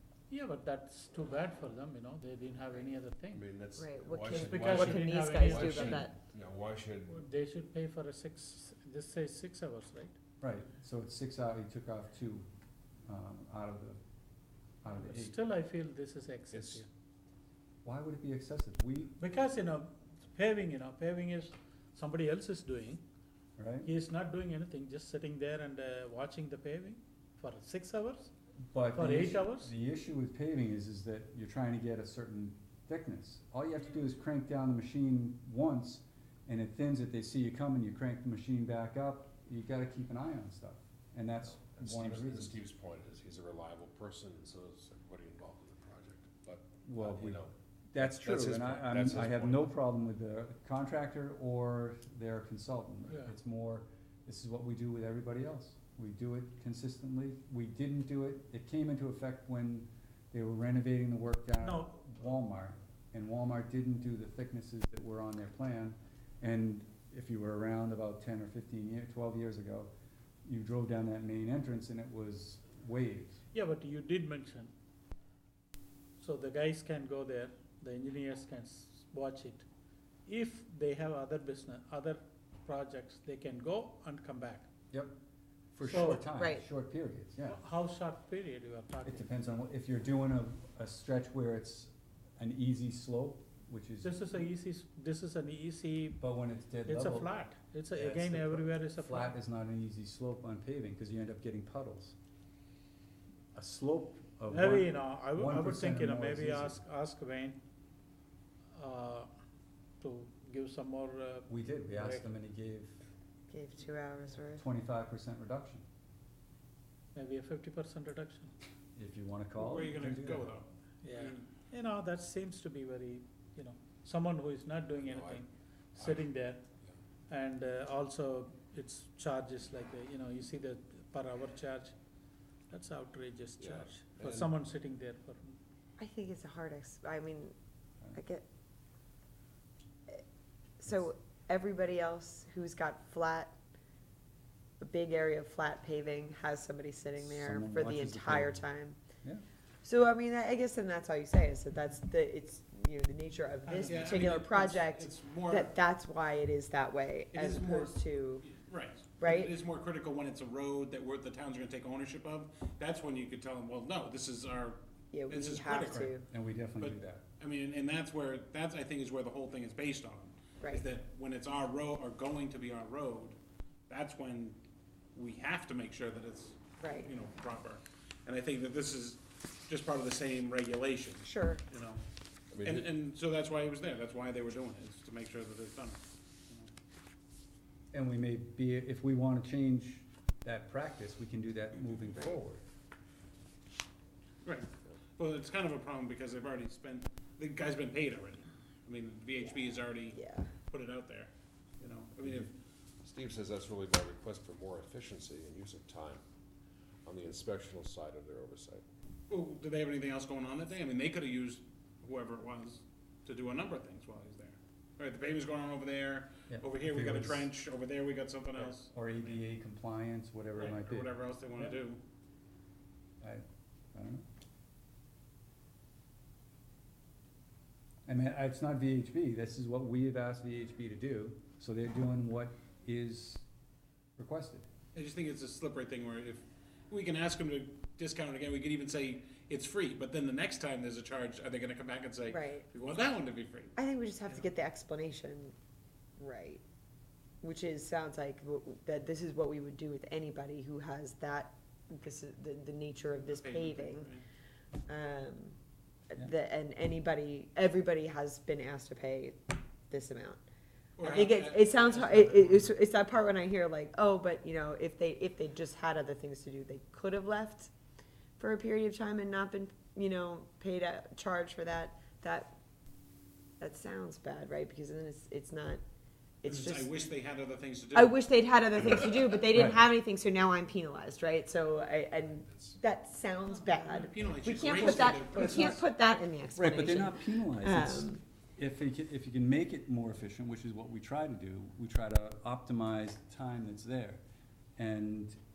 Yeah, but that's too bad for them, you know, they didn't have any other I thing. mean, that's. Right, what why can, should- Because why what should- you can didn't these have guys any do option. about that? Yeah, why should, They should pay for a six, this says six hours, right? right, so it's six out, he took off two um, out of the out of But the eight. Still, I feel this It's- is excessive. Why would it be excessive? We Because, you know, paving, you know, paving is, somebody else is doing, right, he is not doing anything, just sitting there and uh, watching the paving for six hours? but For the eight issue- hours? The issue with paving is is that you're trying to get a certain thickness. All you have to do is crank down the machine once, and it thins it. They see you coming, you crank the machine back up. You got to keep an eye on stuff, and that's and one of Steve's, the and reasons. Steve's point is, he's a reliable person, and so is everybody involved in the project, but, well, but, we you know, That's true, That's his and I, point. I'm, That's I his have point. no problem with the contractor or their consultant. Yeah. It's more, this is what we do with everybody else. We do it consistently. We didn't do it, it came into effect when they were renovating the work down No. at Walmart. And Walmart didn't do the thicknesses that were on their plan. And if you were around about ten or fifteen year, twelve years ago, you drove down that main entrance and it was waves. Yeah, but you did mention, so the guys can go there, the engineers can s- watch it. If they have other business, other projects, they can go and come back. For So- short time, Right. short periods, yeah. How short period you are It talking? depends on, what- if you're doing a, a stretch where it's an easy slope, which is, This is a easy, s- this is an easy, but when it's dead it's a level, flat, it's Yeah, a, it's again, the pro- everywhere is a flat flat. is not an easy slope on paving, cause you end up getting puddles. A slope of Maybe, you one, know, I would, I would 1% think, you or know, more is maybe easy. ask, ask Wayne, uh, to give some more, uh, we did, we asked Right. them and he gave Gave two hours worth. twenty-five percent reduction, maybe a fifty percent reduction. if you wanna call. it, you can do that. Yeah, you know, that seems to be very, you know, someone who is not doing No, I- anything, sitting there. And uh, also, it's charges like, uh, you know, you see the per hour charge, that's outrageous Yeah, charge for and- someone sitting there for, I think it's a hard ex, I mean, I Right. get. So everybody else who's got flat, a big area of flat paving, has somebody sitting there Someone for the watches the entire paving. time. Yeah. So I mean, I I guess then that's all you say is that that's the, it's, you know, the nature of this Yeah, I mean, particular it's- project, It's more, that that's why it is that way It as is more- opposed to, right. right? It is more critical when it's a road that we're, the town's gonna take ownership of. That's when you could tell them, well, no, this is our, yeah, we this is have critical. to, And we definitely But- do that. I mean, and that's where, that's, I think, is where the whole thing is based on. right. Is that when it's our road, or going to be our road, that's when we have to make sure that it's, Right. you know, proper. And I think that this is just part of the same regulation, Sure, you know? I mean, And, it- and so that's why it was there. That's why they were doing it, is to make sure that it's done. And we may be, if we wanna change that practice, we can do that moving Right. forward. Right. Well, it's kind of a problem because they've already spent, the guy's been paid already. I mean, VHB has already yeah, put it out there, you know, I mean, if, Steve says that's really my request for more efficiency and use of time on the inspectional side of their oversight. well, do they have anything else going on that day? I mean, they could've used whoever it was to do a number of things while he's there. All right, the paving's going on over there, Yeah. over here we If it got a was- trench, over there we got something else. Or ADA compliance, whatever Right, it might Or be, whatever else they wanna Yeah. do. I, I don't know. I mean, I- it's not VHB, this is what we have asked VHB to do, so they're doing what is requested. I just think it's a slippery thing where if, we can ask them to discount it again, we could even say it's free, but then the next time there's a charge, are they gonna come back and say, right. we want that one to be free? I think we just have to Yeah. get the explanation right, which is, sounds like w- that this is what we would do with anybody who has that, this is the, the nature of this paving. right? Um, Yeah. the, and anybody, everybody has been asked to pay this amount. Or It have- gets, it sounds, have- it, it- it's, it's that part when I hear like, oh, but you know, if they, if they just had other things to do, they could have left for a period of time and not been, you know, paid a charge for that, that, that sounds bad, right? Because then it's, it's not, it's It's, I just, wish they had other things to do. I wish they'd had other things to do, but they didn't Right. have anything, so now I'm penalized, right? So I, and It's- that sounds bad. Penalize, We just can't raise put that, their we prices. can't put that in the Right, explanation. but they're not penalized, Um, if you can, if you can make it more efficient, which is what we try to do, we try to optimize the time that's there. And